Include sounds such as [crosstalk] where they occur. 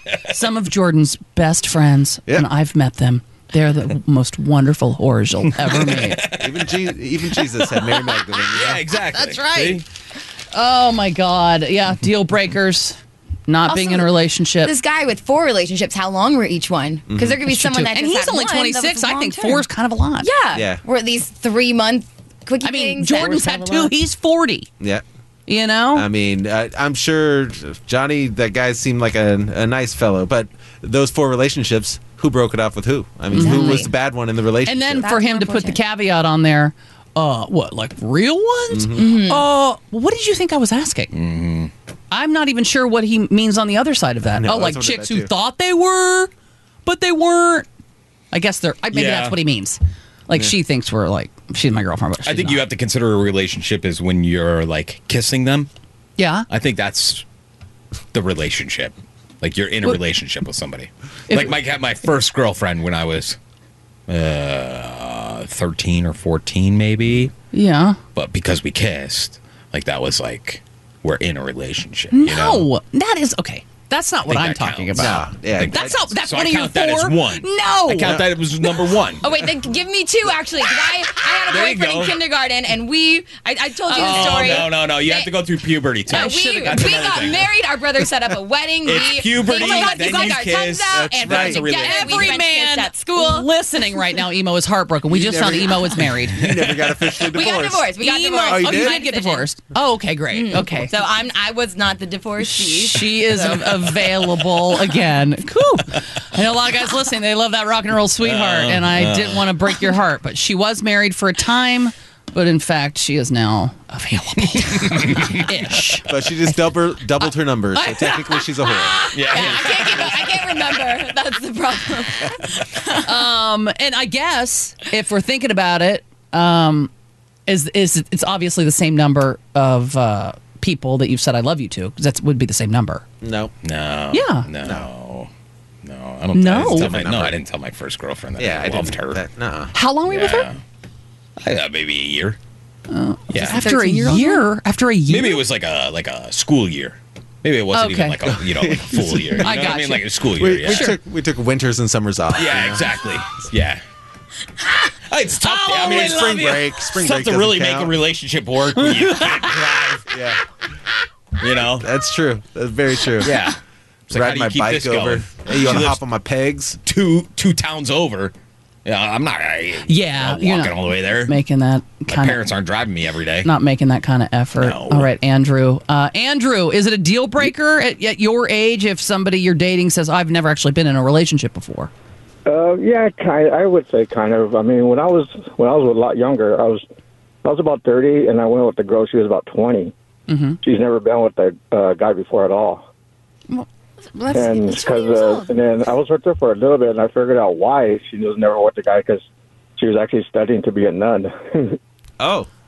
Some of Jordan's best friends, Yeah. and I've met them. [laughs] They're the most wonderful whores you'll ever meet. even Je- even Jesus had Mary Magdalene. you know? [laughs] Yeah, exactly. That's right. See? Oh my God. Yeah. Deal breakers. Not being Also, in a relationship. This guy with four relationships, how long were each one? Because Mm-hmm. there could be someone that and just he's had only one that was 26. I think long-term. four is kind of a lot. Yeah. Yeah. Were these three month quickie I mean, things that Jordan's were- had two. He's 40. yeah. You know? I mean, I, I'm sure Johnny, that guy seemed like a, a nice fellow, but those four relationships, who broke it off with who? I mean, who was the bad one in the relationship? and then That's for him more to put the important. caveat on there, uh, what, like real ones? Mm-hmm. Mm-hmm. Uh, what did you think I was asking? Mm-hmm. I'm not even sure what he means on the other side of that. know, oh, that's like what I bet chicks who too. thought they were, but they weren't. I guess they're, I, maybe Yeah. that's what he means. Like she thinks we're like, she's my girlfriend. But I think you have to consider a relationship is when you're like kissing them. Yeah. I think that's the relationship. Like you're in a Well- relationship with somebody. If- like my my first girlfriend when I was uh, 13 or 14 maybe, Yeah. but because we kissed, like that was like we're in a relationship, you No, know. that is okay. That's not what think I'm that talking counts. about. Nah, yeah. Like, That's not. That's so one I of your count that as four. one. No. I count that it [laughs] was number 1. Oh wait, then give me two actually. 'cause I, I had a There you boyfriend in go. kindergarten, and we I, I told you the Oh, story. no, no, no. You have to They- go through puberty too. No, we we That's another got thing. married. Our brother [laughs] set up a wedding. It's we puberty, Oh my God, then we you got our tongues kiss. out That's and right. we're together. That's We Every French kissed man at school. listening right now, emo is heartbroken. We just never- found emo is [laughs] married. you never got officially We divorced. got divorced. We got emo, divorced. oh, you My did get decision. Mm. divorced. Oh, okay, great. Okay, So I'm I was not the divorcee. she is a, a available again. Cool. I know a lot of guys listening, they love that rock and roll sweetheart, Oh, and I Uh, no. didn't want to break your heart, but she was married for a time, but in fact, she is now [laughs] But she just double, doubled her numbers, so technically she's a whore. I can't, keep, I can't remember. That's the problem. um, and I guess if we're thinking about it, um, is is it's obviously the same number of uh, people that you've said I love you to because that would be the same number. No. No. Yeah. Oh, No. No. I don't. I didn't No. tell my, no, I didn't tell my first girlfriend that Yeah, I, I loved her. no. How long were you with her? I thought maybe a year. yeah. Oh. After a year, after a year, Maybe it was like a like a school year. Maybe it wasn't even Okay. like a you know like [laughs] a full year. You know I what I got mean? you. Like a school year. We, yeah. we took we took winters and summers off. Yeah, [laughs] you know? exactly. Yeah. Ah, It's tough. I'll I mean, it's only spring love you. break. Spring It's tough to break doesn't really make count. a relationship work. [laughs] You can't drive. Yeah. You know. That's true. That's very true. Yeah. It's like, how Ride do you my keep bike this over. going? Hey, you want She to lives hop on my pegs? Two two towns over. Yeah, I'm not. I, Yeah, I'm not you're walking not all the way there. making that my kind parents aren't driving me every day. of not making that kind of effort. All right, Andrew. Uh, Andrew, is it a deal breaker at, at your age if somebody you're dating says I've never actually been in a relationship before? Uh, yeah, kind. I would say kind of. I mean, when I was when I was a lot younger, I was I was about thirty, and I went with the girl. She was about twenty. Mm-hmm. She's never been with a uh, guy before at all. [laughs] and because uh, and then I was with her for a little bit, and I figured out why she was never with the guy because she was actually studying to be a nun. oh.